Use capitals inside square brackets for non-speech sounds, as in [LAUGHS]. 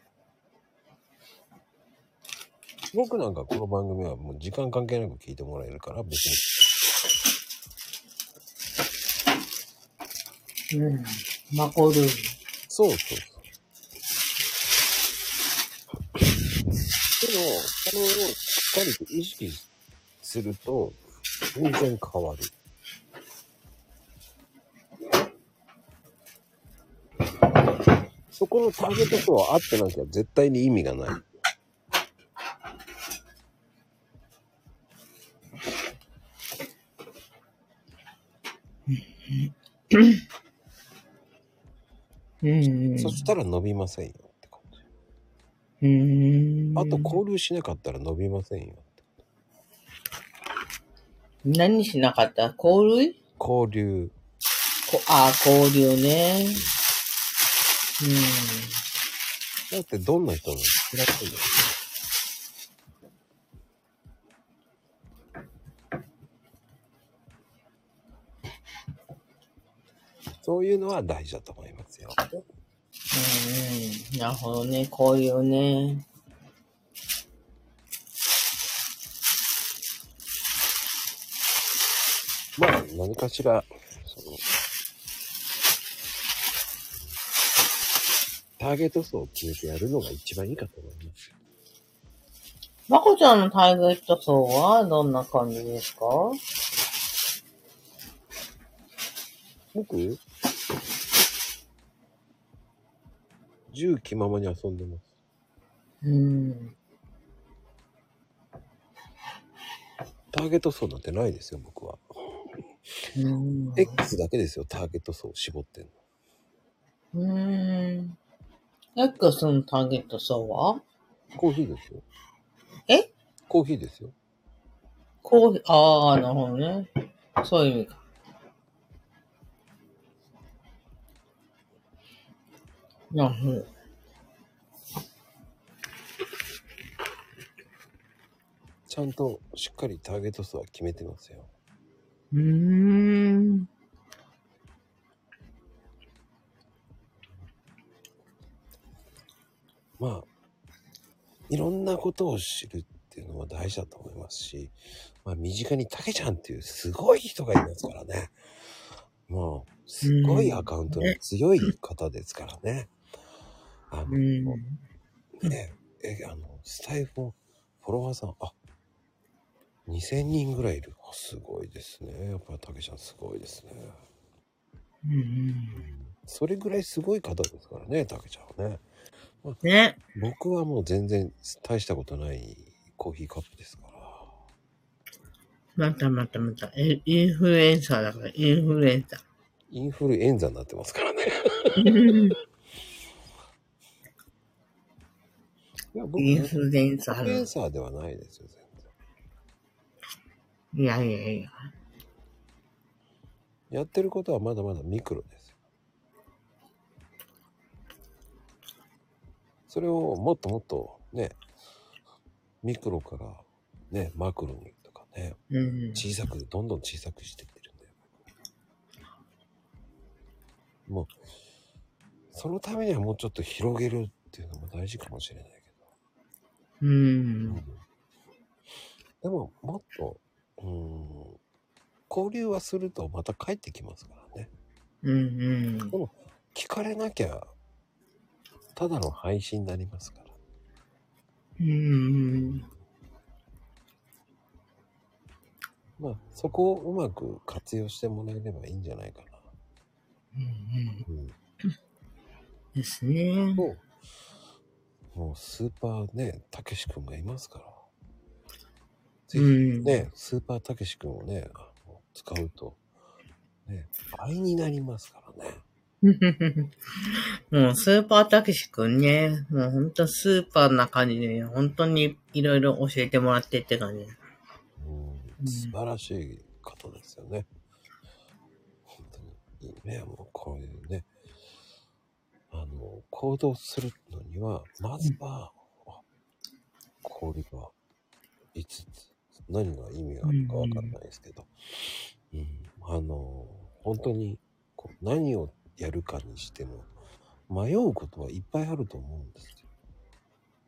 僕なんかこの番組はもう時間関係なく聞いてもらえるから別に。うん。マコルーム。そうそうそう。でも、それをしっかりと意識すると、全然変わる。そこのターゲットとは合ってなきゃ絶対に意味がない。うん。そしたら伸びませんよって感じ。うん。あと交流しなかったら伸びませんよって。何しなかった香類交流。こああ、香流ね。だってどんな人も嫌いなんだよ。そういうのは大事だと思いますよ。うん。うん。なるほどね。香流ね。まあ、何かしら、その、ターゲット層を決めてやるのが一番いいかと思いますよ。まこちゃんのタイガーット層はどんな感じですか僕、銃気ままに遊んでます。うん。ターゲット層なんてないですよ、僕は。うん。 X だけですよ、ターゲット層を絞ってんの。うん。X のターゲット層はコーヒーですよ。えコーヒーですよ。コーヒー、ああ、なるほどね。そういう意味か。なるほど。ちゃんとしっかりターゲット層は決めてますよ。うーん。まあ、いろんなことを知るっていうのは大事だと思いますし、まあ身近にタケちゃんっていうすごい人がいますからね。もう、すごいアカウントの強い方ですからね。あうの、ん。ね、え、あの、スタイフのフォロワーさん、あ、2000人ぐらいいる。あすごいですね。やっぱりタケちゃんすごいですね。うん。それぐらいすごい方ですからね、たけちゃんはね。ね。僕はもう全然大したことないコーヒーカップですから。またまたまた。えインフルエンサーだから、インフルエンサー。インフルエンザになってますからね。いや、僕、イインンフフルエンサルエンー。サーではないですよ、全然。いやいやいや。やってることはまだまだミクロですよ。それをもっともっとね、ミクロからね、マクロにとかね、うん。小さくどんどん小さくしてってるんだよもうそのためにはもうちょっと広げるっていうのも大事かもしれないけうど、ん。でももっとうん交流はするとまた帰ってきますからねうんうん。聞かれなきゃただの配信になりますからうん。まあそこをうまく活用してもらえればいいんじゃないかな、うん。うん、ですね。もう、もうスーパーね、たけし君がいますから。ぜうひん。ね、スーパーたけし君をね、あの使うと、ね、倍になりますからね。 [LAUGHS] もうスーパーたけしくんね、もうほんとスーパーな感じで、本当にいろいろ教えてもらってって感じ。うん、素晴らしい方ですよね。本当にいいね、もうこういうね、あの、行動するのには、まずは、あ氷が5つ、何が意味があるかわかんないですけど、うんあの、本当にこう何をやるかにしても、迷うことはいっぱいあると思うんです